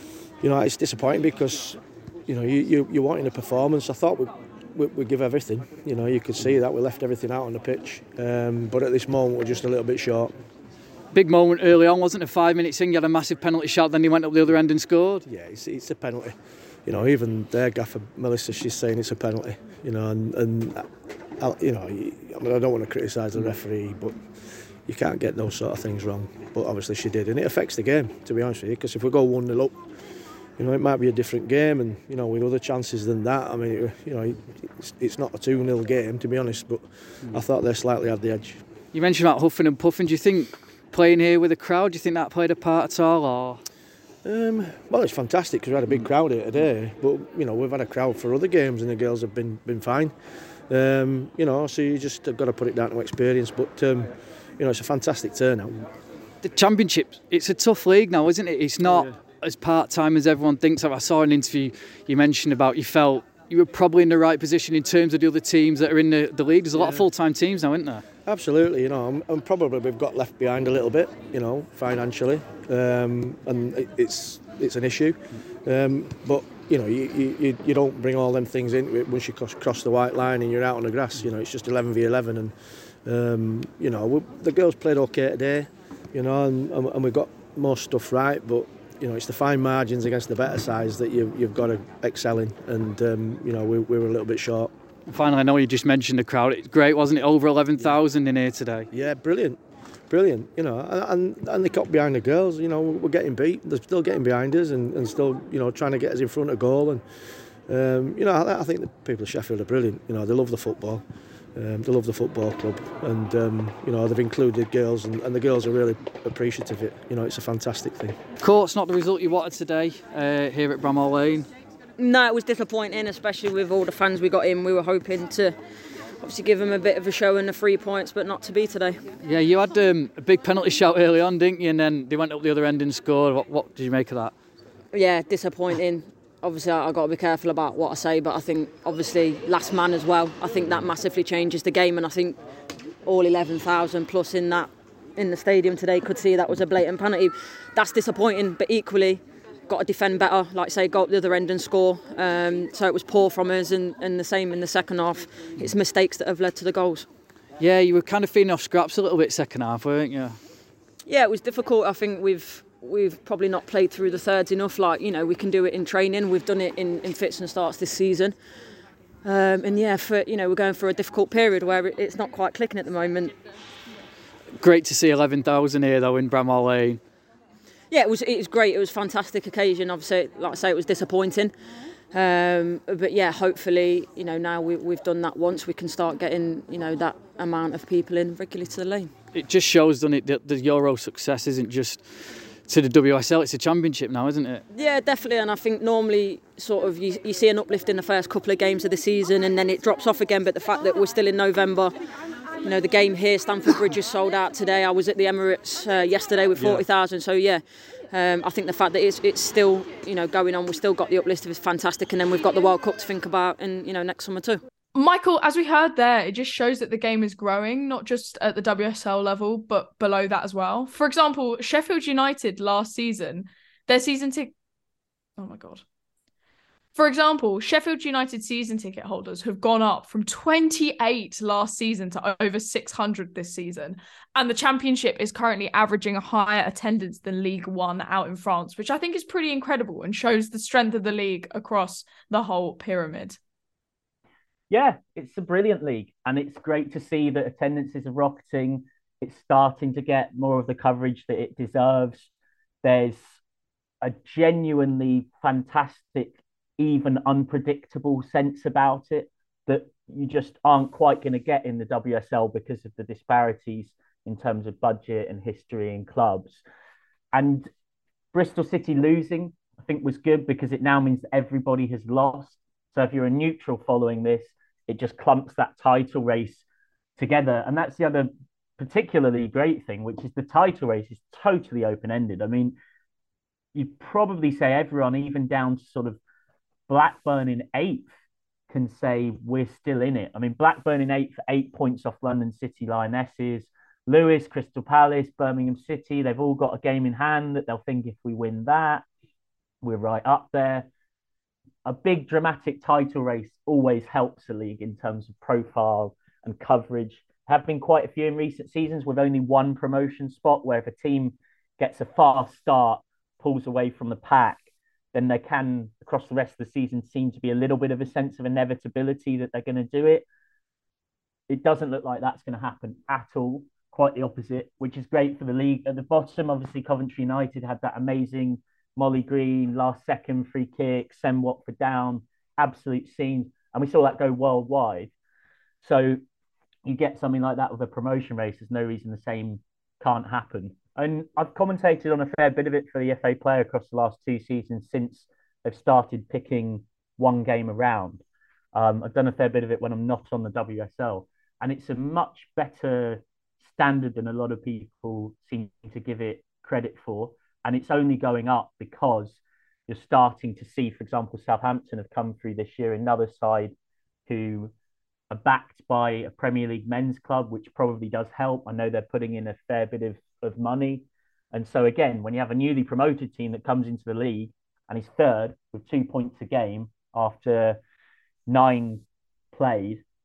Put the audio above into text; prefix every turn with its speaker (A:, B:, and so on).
A: you know it's disappointing because you know you, you you're wanting a performance. I thought we. We, we give everything, you know. You could see that we left everything out on the pitch, um, but at this moment we're just a little bit short.
B: Big moment early on, wasn't it? Five minutes in, you had a massive penalty shot, then he went up the other end and scored.
A: Yeah, it's, it's a penalty. You know, even their gaffer Melissa, she's saying it's a penalty. You know, and, and uh, you know, I mean, I don't want to criticise the referee, but you can't get those sort of things wrong. But obviously she did, and it affects the game. To be honest with you, because if we go one 0 up, you know, it might be a different game, and you know, with other chances than that. I mean, it, you know, it's, it's not a two 0 game to be honest, but I thought they slightly had the edge.
B: You mentioned about huffing and puffing. Do you think playing here with a crowd, do you think that played a part at all? Or
A: Um, well, it's fantastic because we had a big crowd here today. But you know, we've had a crowd for other games, and the girls have been been fine. Um, you know, so you just have got to put it down to experience. But um, you know, it's a fantastic turnout.
B: the championship, it's a tough league now, isn't it? It's not as part time as everyone thinks. I saw an interview you mentioned about you felt you were probably in the right position in terms of the other teams that are in the, the league. There's a lot of full time teams now, isn't there?
A: Absolutely, you know, and, and probably we've got left behind a little bit, you know, financially, um, and it, it's it's an issue. Um, but you know, you, you, you- don't bring all them things into it once you cross, cross the white line and you're out on the grass. You know, it's just 11 v 11, and um, you know, we, the girls played okay today, you know, and, and, and we got most stuff right, but you know, it's the fine margins against the better sides that you, you've got to excel in, and um, you know, we, we were a little bit short.
B: Finally, I know you just mentioned the crowd. It's great, wasn't it? Over 11,000 in here today.
A: Yeah, brilliant, brilliant. You know, and and they got behind the girls. You know, we're getting beat. They're still getting behind us, and, and still, you know, trying to get us in front of goal. And um, you know, I, I think the people of Sheffield are brilliant. You know, they love the football. Um, they love the football club, and um, you know they've included girls, and, and, the girls are really appreciative of it. You know, it's a fantastic thing.
B: Of course, not the result you wanted today uh, here at Bramall Lane.
C: No, it was disappointing, especially with all the fans we got in. We were hoping to obviously give them a bit of a show in the three points, but not to be today.
B: Yeah, you had um, a big penalty shout early on, didn't you? And then they went up the other end and scored. What, what did you make of that?
C: Yeah, disappointing obviously I've got to be careful about what I say, but I think obviously last man as well. I think that massively changes the game, and I think all 11,000 plus in that in the stadium today could see that was a blatant penalty. That's disappointing, but equally got to defend better. Like say, go up the other end and score. Um, so it was poor from us, and, and the same in the second half. It's mistakes that have led to the goals.
B: Yeah, you were kind of feeding off scraps a little bit second half, weren't you?
C: Yeah, it was difficult. I think we've we've probably not played through the thirds enough. Like you know, we can do it in training. We've done it in, in fits and starts this season. Um, and yeah, for you know, we're going for a difficult period where it's not quite clicking at the moment.
B: Great to see eleven thousand here though in Bramall Lane.
C: Yeah, it was it was great. It was a fantastic occasion. Obviously, like I say, it was disappointing. Um, but yeah, hopefully, you know, now we, we've done that once, we can start getting, you know, that amount of people in regularly to the lane.
B: It just shows, doesn't it, that the Euro success isn't just to the WSL. It's a championship now, isn't it?
C: Yeah, definitely. And I think normally, sort of, you, you see an uplift in the first couple of games of the season, and then it drops off again. But the fact that we're still in November, you know, the game here, Stamford Bridge is sold out today. I was at the Emirates uh, yesterday with forty thousand. Yeah. So yeah. Um, I think the fact that it's, it's still you know going on, we've still got the uplift is fantastic, and then we've got the World Cup to think about, and you know next summer too.
D: Michael, as we heard there, it just shows that the game is growing, not just at the WSL level, but below that as well. For example, Sheffield United last season, their season ticket. Oh my God. For example, Sheffield United season ticket holders have gone up from 28 last season to over 600 this season. And the championship is currently averaging a higher attendance than League One out in France, which I think is pretty incredible and shows the strength of the league across the whole pyramid
E: yeah, it's a brilliant league, and it's great to see that attendances are rocketing. It's starting to get more of the coverage that it deserves. There's a genuinely fantastic, even unpredictable sense about it that you just aren't quite going to get in the WSL because of the disparities in terms of budget and history and clubs. And Bristol City losing, I think, was good because it now means everybody has lost. So if you're a neutral following this, it just clumps that title race together. And that's the other particularly great thing, which is the title race is totally open ended. I mean, you'd probably say everyone, even down to sort of Blackburn in eighth, can say we're still in it. I mean, Blackburn in eighth, eight points off London City Lionesses. Lewes, Crystal Palace, Birmingham City, they've all got a game in hand that they'll think if we win that, we're right up there a big dramatic title race always helps a league in terms of profile and coverage. Have been quite a few in recent seasons with only one promotion spot where if a team gets a fast start, pulls away from the pack, then there can across the rest of the season seem to be a little bit of a sense of inevitability that they're going to do it. It doesn't look like that's going to happen at all. Quite the opposite, which is great for the league. At the bottom, obviously, Coventry United had that amazing Molly Green, last second free kick, send Watford down, absolute scene, And we saw that go worldwide. So you get something like that with a promotion race. There's no reason the same can't happen. And I've commentated on a fair bit of it for the FA player across the last two seasons since they've started picking one game around. Um, I've done a fair bit of it when I'm not on the WSL, and it's a much better standard than a lot of people seem to give it credit for and it's only going up because you're starting to see, for example, Southampton have come through this year, another side who are backed by a Premier League men's club, which probably does help. I know they're putting in a fair bit of, of money. And so, again, when you have a newly promoted team that comes into the league and is third with two points a game after nine played,